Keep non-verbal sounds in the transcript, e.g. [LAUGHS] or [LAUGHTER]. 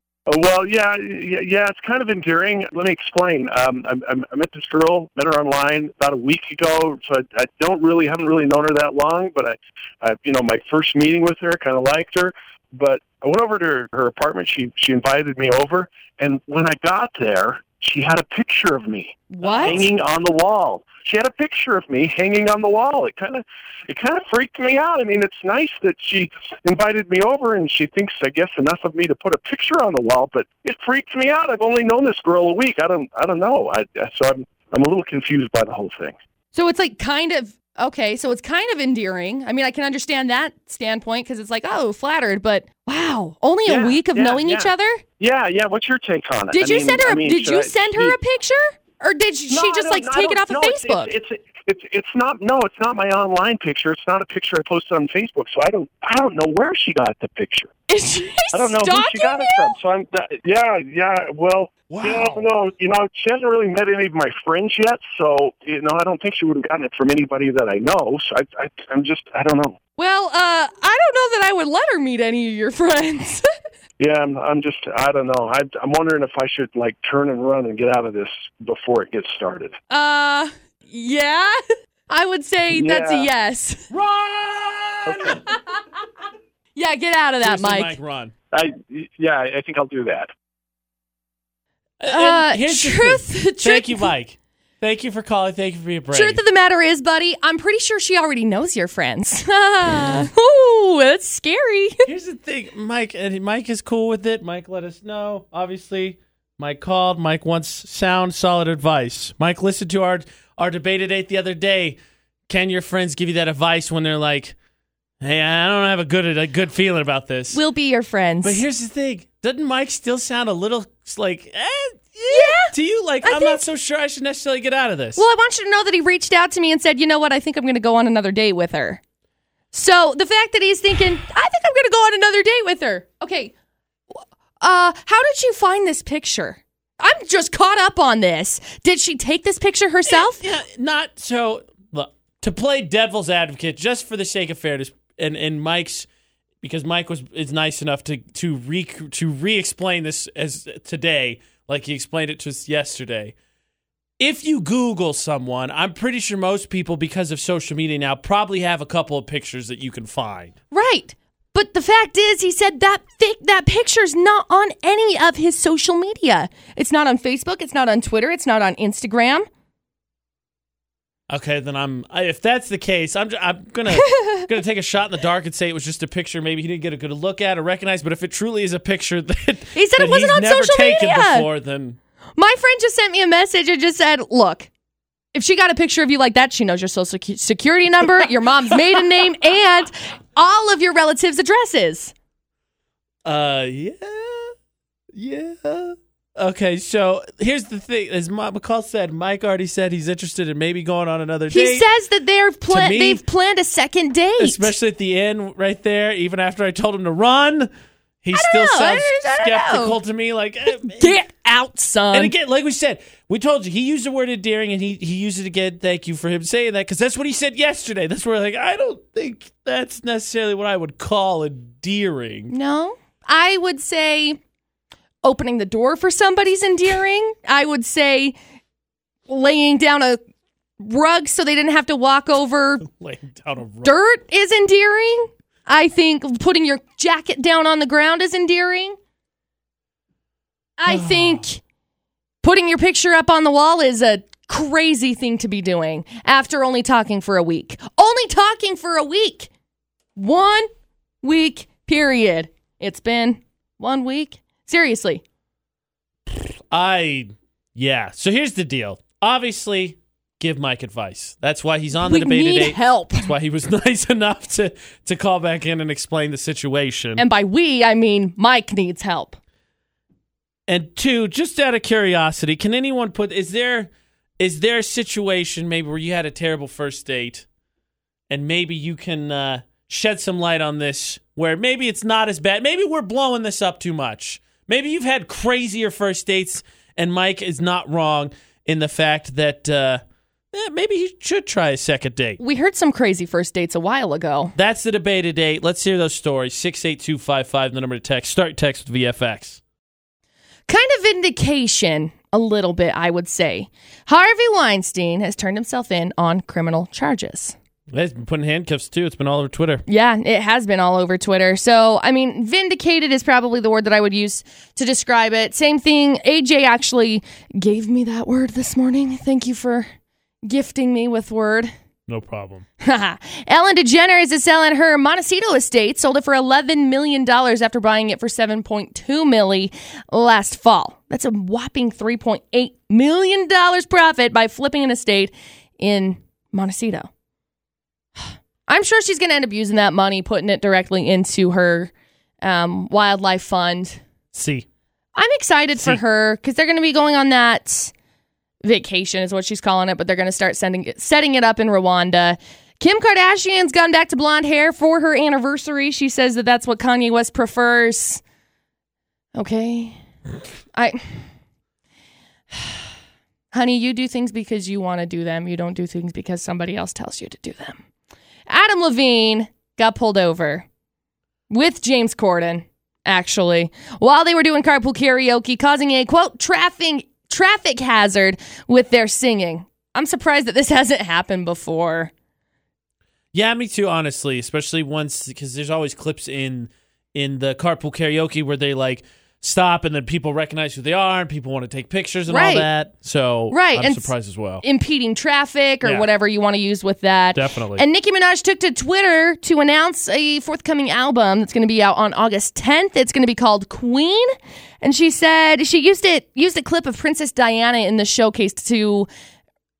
Oh, Well, yeah, yeah, yeah, it's kind of enduring. Let me explain. Um, I, I I met this girl, met her online about a week ago, so I, I don't really, haven't really known her that long, but I, I, you know, my first meeting with her, kind of liked her, but I went over to her, her apartment. She, she invited me over, and when I got there, she had a picture of me What? hanging on the wall. She had a picture of me hanging on the wall. It kind of, it kind of freaked me out. I mean, it's nice that she invited me over, and she thinks, I guess, enough of me to put a picture on the wall. But it freaks me out. I've only known this girl a week. I don't, I don't know. I, so I'm, I'm a little confused by the whole thing. So it's like kind of okay, so it's kind of endearing. I mean, I can understand that standpoint cuz it's like, oh, flattered, but wow, only a Yeah, week of yeah, knowing each yeah. other? Yeah, yeah. What's your take on it? Did I you mean- send her? A, I mean, did should you I- send her a picture, or did she, No, she I just don't- like no, I take it don't- off no, of it's- Facebook? It's, it's it's it's not no, it's not my online picture. It's not a picture I posted on Facebook. So I don't I don't know where she got the picture. Is she I don't know who she stalking got it you? from. So I'm, yeah, yeah. Well, you Wow. know, no, you know, she hasn't really met any of my friends yet, so you know, I don't think she would have gotten it from anybody that I know. So I, I, I'm just, I don't know. Well, uh, I don't know that I would let her meet any of your [LAUGHS] friends. Yeah, I'm, I'm just, I don't know. I, I'm wondering if I should like turn and run and get out of this before it gets started. uh, yeah, I would say that's a Yeah. yes. Run! [LAUGHS] Yeah, get out of that, Seriously, Mike. run. I, yeah, I think I'll do that. Uh, And here's the thing. truth, truth, Thank you, Mike. Thank you for calling. Thank you for being brave. Truth of the matter is, buddy, I'm pretty sure she already knows your friends. [LAUGHS] Ooh, that's scary. [LAUGHS] Here's the thing, Mike. And Mike is cool with it. Mike let us know. Obviously, Mike called. Mike wants sound, solid advice. Mike listened to our our debate date the other day. Can your friends give you that advice when they're like, "Hey, I don't have a good a good feeling about this." we'll be your friends. but here's the thing: doesn't Mike still sound a little like, eh, yeah. to you? Like, I I'm think- not so sure I should necessarily get out of this. Well, I want you to know that he reached out to me and said, you know what? I think I'm going to go on another date with her. So the fact that he's thinking, I think I'm going to go on another date with her. Okay. Uh, how did you find this picture? I'm just caught up on this. Did she take this picture herself? Yeah, not so. Look, to play devil's advocate, just for the sake of fairness, and and Mike's because Mike was is nice enough to to re to re explain this as today, like he explained it to us yesterday. If you Google someone, I'm pretty sure most people, because of social media now, probably have a couple of pictures that you can find. Right. But the fact is, he said that fake that picture's not on any of his social media. It's not on Facebook. It's not on Twitter. It's not on Instagram. Okay, then I'm. I, if that's the case, I'm. j- I'm [LAUGHS] gonna gonna take a shot in the dark and say it was just a picture. Maybe he didn't get a good look at or recognize. But if it truly is a picture [LAUGHS] that He said it that wasn't he's on never social taken media. before, then My friend just sent me a message and just said, "Look, if she got a picture of you like that, she knows your social secu- security number, [LAUGHS] your mom's maiden name, and all of your relatives' addresses." uh, yeah, yeah. Okay, so here's the thing: as Ma- McCall said, Mike already said he's interested in maybe going on another He date. says that they're pla- to me- they've planned a second date. especially at the end, right there. Even after I told him to run, he still know. sounds I don't- I don't know. skeptical to me. [LAUGHS] Like, eh, Get out, son. And again, like we said, we told you he used the word endearing, and he he used it again. Thank you for him saying that because that's what he said yesterday. That's where like I don't think that's necessarily what I would call endearing. [LAUGHS] no, I would say opening the door for somebody's endearing. I would say laying down a rug so they didn't have to walk over Laying down a road. dirt is endearing. I think putting your jacket down on the ground is endearing. I think putting your picture up on the wall is a crazy thing to be doing after only talking for a week. Only talking for a week. One week period. It's been One week? Seriously. I yeah. So here's the deal. Obviously, give Mike advice. That's why he's on we the debate need today. help. That's why he was [LAUGHS] nice enough to to call back in and explain the situation. And by we, I mean Mike needs help. And two, just out of curiosity, can anyone put is there is there a situation maybe where you had a terrible first date and maybe you can uh, shed some light on this where maybe it's not as bad. Maybe we're blowing this up too much. Maybe you've had crazier first dates and Mike is not wrong in the fact that uh, eh, maybe he should try a second date. We heard some crazy first dates a while ago. That's the debate today. Let's hear those stories. 68255 the number to text. Start text with VFX. kind of indication, a little bit, I would say. Harvey Weinstein has turned himself in on criminal charges. They've been putting handcuffs too. It's been all over Twitter. Yeah, it has been all over Twitter. So, I mean, vindicated is probably the word that I would use to describe it. Same thing. AJ actually gave me that word this morning. Thank you for gifting me with word. No problem. [LAUGHS] Ellen DeGeneres is selling her Montecito estate, sold it for $11 million after buying it for 7.2 milli last fall. That's a whopping $3.8 million profit by flipping an estate in Montecito. [SIGHS] I'm sure she's going to end up using that money, putting it directly into her um, wildlife fund. See, I'm excited for See. her because they're going to be going on that vacation, is what she's calling it, but they're going to start sending it, setting it up in Rwanda. Kim Kardashian's gone back to blonde hair for her anniversary. She says that that's what Kanye West prefers. Okay, I, [SIGHS] honey, you do things because you want to do them. You don't do things because somebody else tells you to do them. Adam Levine got pulled over with James Corden, actually, while they were doing carpool karaoke, causing a quote traffic traffic hazard with their singing. I'm surprised that this [LAUGHS] hasn't happened before. yeah, me too. Honestly, especially once because there's always clips in in the carpool karaoke where they like stop and then people recognize who they are and people want to take pictures and Right. all that. So Right, I'm and surprised as well. Impeding traffic or Yeah. whatever you want to use with that. Definitely. And Nicki Minaj took to Twitter to announce a forthcoming album that's going to be out on August 10th. It's going to be called Queen, and she said she used it used a clip of Princess Diana in the showcase to